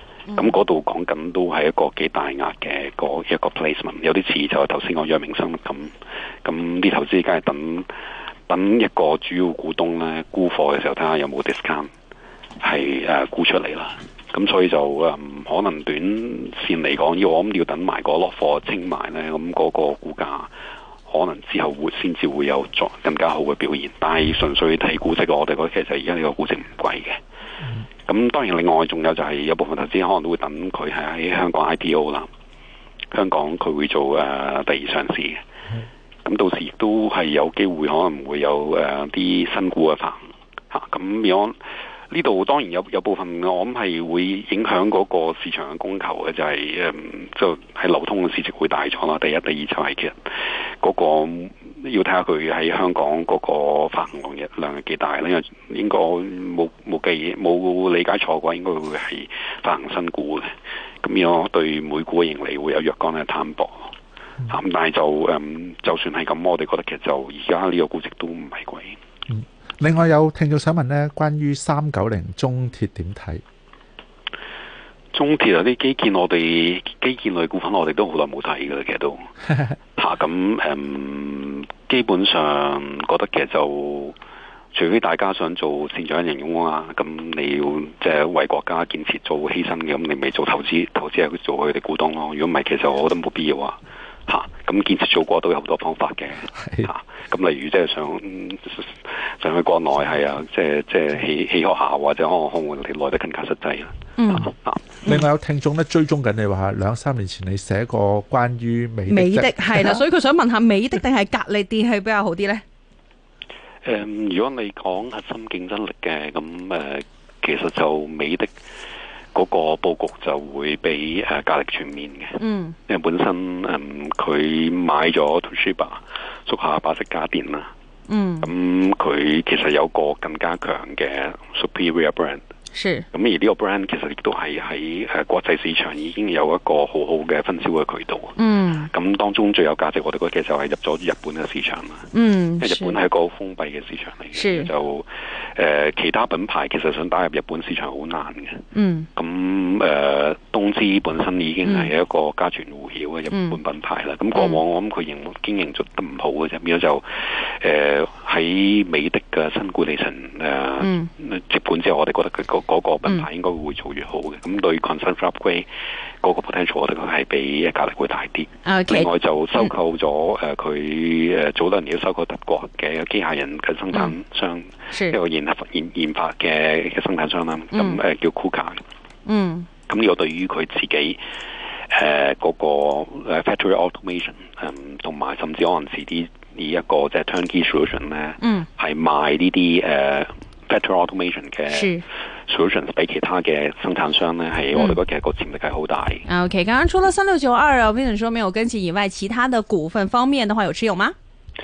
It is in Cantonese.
咁嗰度講緊都係一個幾大額嘅個一個 placement，有啲似就係頭先我約明生咁，咁啲投資梗係等等一個主要股東咧沽貨嘅時候，睇下有冇 discount 係誒沽出嚟啦。咁所以就誒、嗯可能短線嚟講，要我諗要等埋個落貨清埋咧，咁嗰個股價可能之後會先至會有再更加好嘅表現。但係純粹睇估值，我哋覺得其實而家呢個估值唔貴嘅。咁當然另外仲有就係有部分投資可能都會等佢係喺香港 IPO 啦，香港佢會做誒、呃第二上市嘅。咁到時亦都係有機會可能會有誒啲、新股嘅發行嚇。咁樣呢度當然有有部分我諗係會影響嗰個市場嘅供求嘅，就係、誒、就係流通嘅市值會大咗啦。第一、第二就係其實嗰、個要睇下佢喺香港嗰個發行量嘅量有幾大啦，因為應該冇冇記冇理解錯嘅話，應該會係發行新股嘅，咁樣對每股嘅盈利會有若干嘅攤薄。咁、但係就誒、嗯就算係咁，我哋覺得其實就而家呢個估值都唔係貴。另外有聽眾想問呢，關於三九零中鐵點 睇？中鐵啊，啲基建我哋基建類股份我哋都好耐冇睇噶啦，其實都嚇咁誒，基本上覺得其實就除非大家想做善長人翁啊，咁你要即係為國家建設做犧牲嘅，咁你咪做投資，投資係做佢哋股東咯。如果唔係，其實我覺得冇必要啊。嚇咁建設祖國都有好多方法嘅係嚇，咁、例如即係上上去國內係啊，即係即係起起學校或者可能可能我哋來得更加實際啦。嗯啊另外有聽眾咧追蹤緊你話兩三年前你寫過關於美的美的啫係啦，所以佢想問下美的定係格力電係比較好啲呢？誒、如果你講核心競爭力嘅，咁誒、其實就美的嗰個佈局就會比誒格力全面嘅，嗯因為嗯本身誒佢、買咗 Toshiba 屬下白色家電啦，嗯，咁佢其實有個更加強嘅 superior brand。是，咁而呢個 brand 其實亦都係喺誒國際市場已經有一個好好嘅分銷嘅渠道。嗯咁當中最有價值，我哋覺得嘅就係入咗日本嘅市場啦。嗯因為日本係一個好封閉嘅市場嚟是嘅，就誒、其他品牌其實想打入日本市場好難嘅。嗯咁誒、東芝本身已經係一個家傳戶曉嘅日嗯本品牌啦。咁、過往我諗佢營經營做得唔好嘅啫，變咗就誒喺、美的嘅新管理層誒。呃嗯接管之後，我哋覺得佢嗰嗰個品牌應該會做越好嘅。咁、對 consent upgrade 嗰個 potential，我哋覺得係比格力會大啲。 ，OK，另外就收購咗嗯誒佢誒呃早兩年都收購德國嘅機械人嘅生嗯產商，一是，個研發研研發嘅嘅生產商啦。咁誒、嗯呃叫 Kuka，嗯咁呢個對於佢自己。呃誒嗰、個呃 factory automation，嗯，同埋甚至可能遲啲以一個即係 turnkey solution 咧，嗯係賣呢啲誒 factory automation 嘅是。嗯 solutions 俾其他嘅生產商咧，係我哋覺得其實個潛力係好大嘅。 OK，刚刚除了三六九二啊，Vincent 说没有跟进以外，其他的股份方面的话有持有吗